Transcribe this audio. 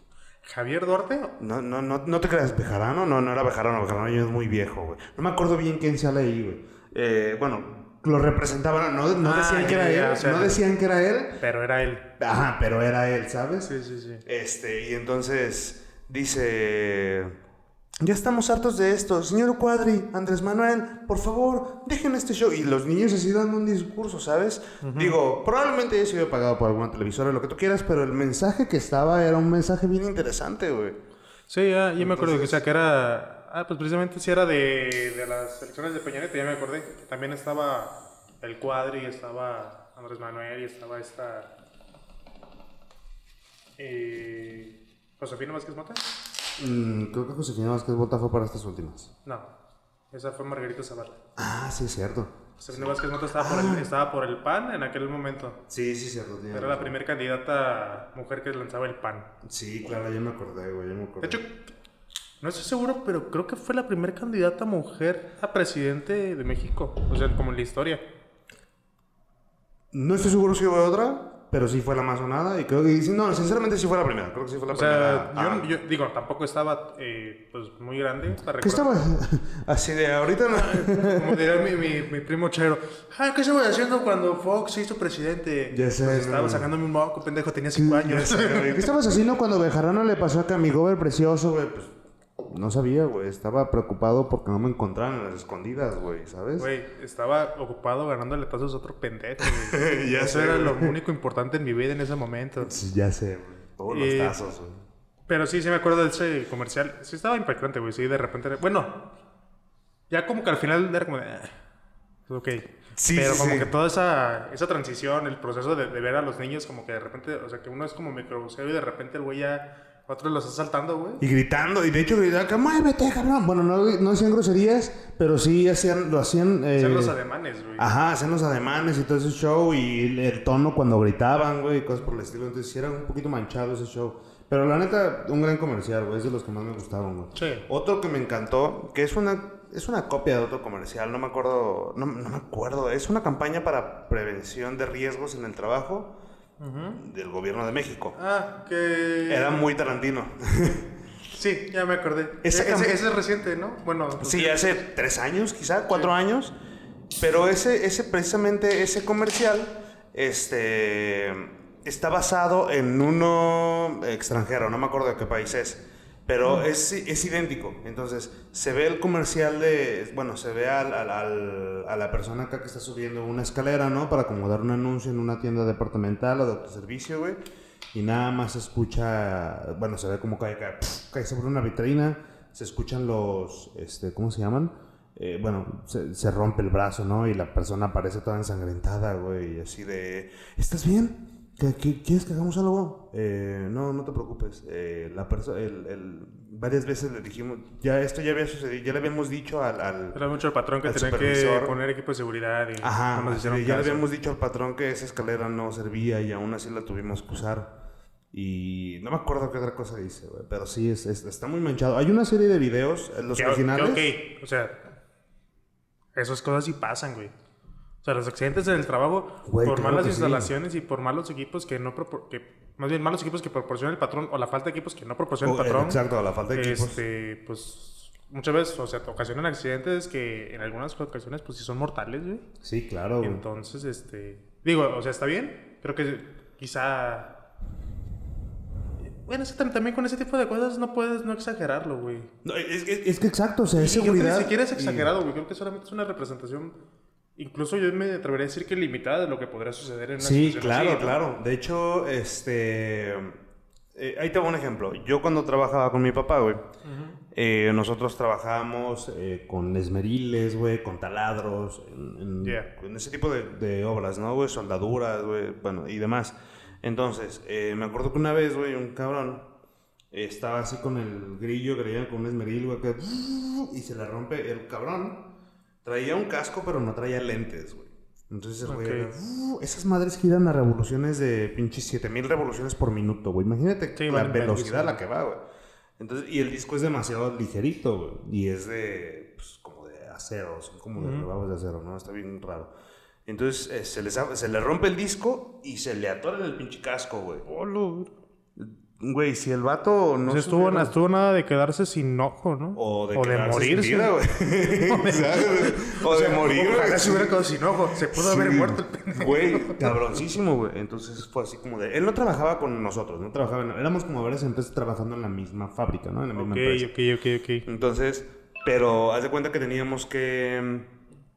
Javier Duarte. No, no, no, no te creas, Bejarano, no, no era Bejarano, Bejarano ya es muy viejo, güey. No me acuerdo bien quién sale ahí, güey. Eh, bueno, lo representaban, no, no Ah, decían que era él, o sea, no decían que era él, Pero era él. Ajá, pero era él, ¿sabes? Sí, sí, sí. Este, y entonces dice, ya estamos hartos de esto, señor Cuadri, Andrés Manuel, por favor, dejen este show. Y los niños así dando un discurso, ¿sabes? Digo, probablemente haya sido pagado por alguna televisora, lo que tú quieras, pero el mensaje que estaba era un mensaje bien interesante, güey. Sí, ya, ya me acuerdo que, o sea, que era. Ah, pues precisamente si era de, de las elecciones de Peña Nieto, ya me acordé. que También estaba el Cuadri, estaba Andrés Manuel y estaba esta. Eh, Josefina Vázquez Mota. Mm, creo que Josefina Vázquez Bota fue para estas últimas. No, esa fue Margarita Zavala. Ah, sí, es cierto. Josefina Vázquez Mota estaba por, el, estaba por el PAN en aquel momento. Sí, sí, cierto. Era la primera candidata mujer que lanzaba el PAN. Sí, claro, ya me acordé, güey, ya me acordé. De hecho, no estoy seguro, pero creo que fue la primera candidata mujer a presidente de México. O sea, como en la historia. No estoy seguro si hubo otra, pero sí fue la más sonada y creo que no, sinceramente sí fue la primera, creo que sí fue la O sea, primera. Ah. yo, yo digo, tampoco estaba eh, pues muy grande ¿Qué estaba? Así de ahorita no. Como diría mi, mi, mi primo Chero, "Ay, ¿qué estaba haciendo cuando Fox se hizo presidente? Ya sé, Pues no. estaba sacándome un moco, pendejo, tenía 5 años. ¿Qué estabas haciendo cuando Bejarano le pasó a Camigover precioso, güey? Pues no sabía, güey. Estaba preocupado porque no me encontraran en las escondidas, güey, ¿sabes? Güey, estaba ocupado ganándole tazos a otro pendejo. güey. Ya Eso sé, era lo güey. único importante en mi vida en ese momento. Sí, ya sé, güey. Todos los Eh, tazos, güey. Pero sí, sí me acuerdo de ese comercial. Sí estaba impactante, güey. Sí, de repente... Bueno, ya como que al final era como de... "Ah, ok. Sí, Pero sí, como sí. que toda esa, esa transición, el proceso de, de ver a los niños como que de repente... O sea, que uno es como microbuseo y de repente el güey ya... Otros los está saltando, güey. Y gritando, y de hecho gritaban, que muévete, cabrón. Bueno, no, no hacían groserías, pero sí hacían, lo hacían. Eh, Hacían los ademanes, güey. Ajá, hacían los ademanes y todo ese show y el, el tono cuando gritaban, güey, y cosas por el estilo. Entonces sí era un poquito manchado ese show. Pero la neta, un gran comercial, güey, es de los que más me gustaban, güey. Sí. Otro que me encantó, que es una, es una copia de otro comercial, no me acuerdo, no, no me acuerdo, es una campaña para prevención de riesgos en el trabajo del gobierno de México. Ah, que. Era muy Tarantino. Sí, ya me acordé. E- ese es reciente, ¿no? Bueno. pues Sí, hace tres años, quizá, cuatro años. Pero ese, ese, precisamente ese comercial, este, está basado en uno extranjero, no me acuerdo de qué país es. Pero es, es idéntico. Entonces, se ve el comercial de. Bueno, se ve al, al- al- a la persona acá que está subiendo una escalera, ¿no? Para acomodar un anuncio en una tienda departamental o de autoservicio, güey. Y nada más se escucha. Bueno, se ve como cae, cae, cae sobre una vitrina. Se escuchan los. Este, ¿Cómo se llaman? Eh, bueno, se, se rompe el brazo, ¿no? Y la persona aparece toda ensangrentada, güey. Y así de. ¿Estás bien? ¿Qué, qué- quieres que hagamos algo? Eh, no, no te preocupes. Eh, la persona. El, el- varias veces le dijimos. Ya esto ya había sucedido. Ya le habíamos dicho al. al Era mucho el patrón que tenía que poner equipo de seguridad y Ajá, no nos ya le habíamos dicho al patrón que esa escalera no servía y aún así la tuvimos que usar. Y no me acuerdo qué otra cosa dice, güey, pero sí, es, es- está muy manchado. Hay una serie de videos, eh, los Que- originales. que, ok, o sea, esas cosas sí pasan, güey. O sea, los accidentes en el trabajo Güey, por claro malas sí. instalaciones y por malos equipos que no que más bien malos equipos que proporciona el patrón o la falta de equipos que no proporciona el Oh, eh, patrón. exacto, la falta de equipos. Este, pues muchas veces, o sea, ocasionan accidentes que en algunas ocasiones pues sí son mortales, güey. Sí, claro. güey. Entonces, este, digo, o sea, está bien. Creo que quizá bueno, es que tam- también con ese tipo de cosas no puedes no exagerarlo, güey. No, es, es- es que exacto, o sea, es Y creo que seguridad. ni siquiera es y- exagerado, güey. Creo que solamente es una representación. Incluso yo me atrevería a decir que limitada de lo que podría suceder en una Sí, claro, así, ¿no? claro. De hecho, este. eh, ahí te voy un ejemplo. Yo cuando trabajaba con mi papá, güey, eh, nosotros trabajábamos eh, con esmeriles, güey, con taladros, en, en- Yeah. en ese tipo de, de obras, ¿no, güey? Soldaduras, güey, bueno, y demás. Entonces, eh, me acuerdo que una vez, güey, un cabrón estaba así con el grillo que le con un esmeril, güey, que, y se le rompe el cabrón. Traía un casco, pero no traía lentes, güey. Entonces el güey "Uh, esas madres giran a revoluciones de pinches 7000 revoluciones por minuto, güey. Imagínate Sí, la velocidad a la que va, güey. Entonces, y el disco es demasiado ligerito, güey. Y es de, pues, como de acero, son como de rebados de acero, ¿no? Está bien raro. Entonces, eh, se, les, se le rompe el disco y se le atora en el pinche casco, güey. Güey, si el vato no estuvo, estuvo nada de quedarse sin ojo, ¿no? O de, o de quedarse sin morirse. vida, güey. ¿Sabes? o de morir, Ojalá güey. se hubiera quedado sin ojo. Se pudo haber muerto el pendejo. Güey, cabroncísimo, güey. Entonces fue así como de. Él no trabajaba con nosotros, no trabajaba. en- Éramos como varias empresas trabajando en la misma fábrica, ¿no? En la misma Ok, empresa. ok, ok, ok. Entonces, pero haz de cuenta que teníamos que.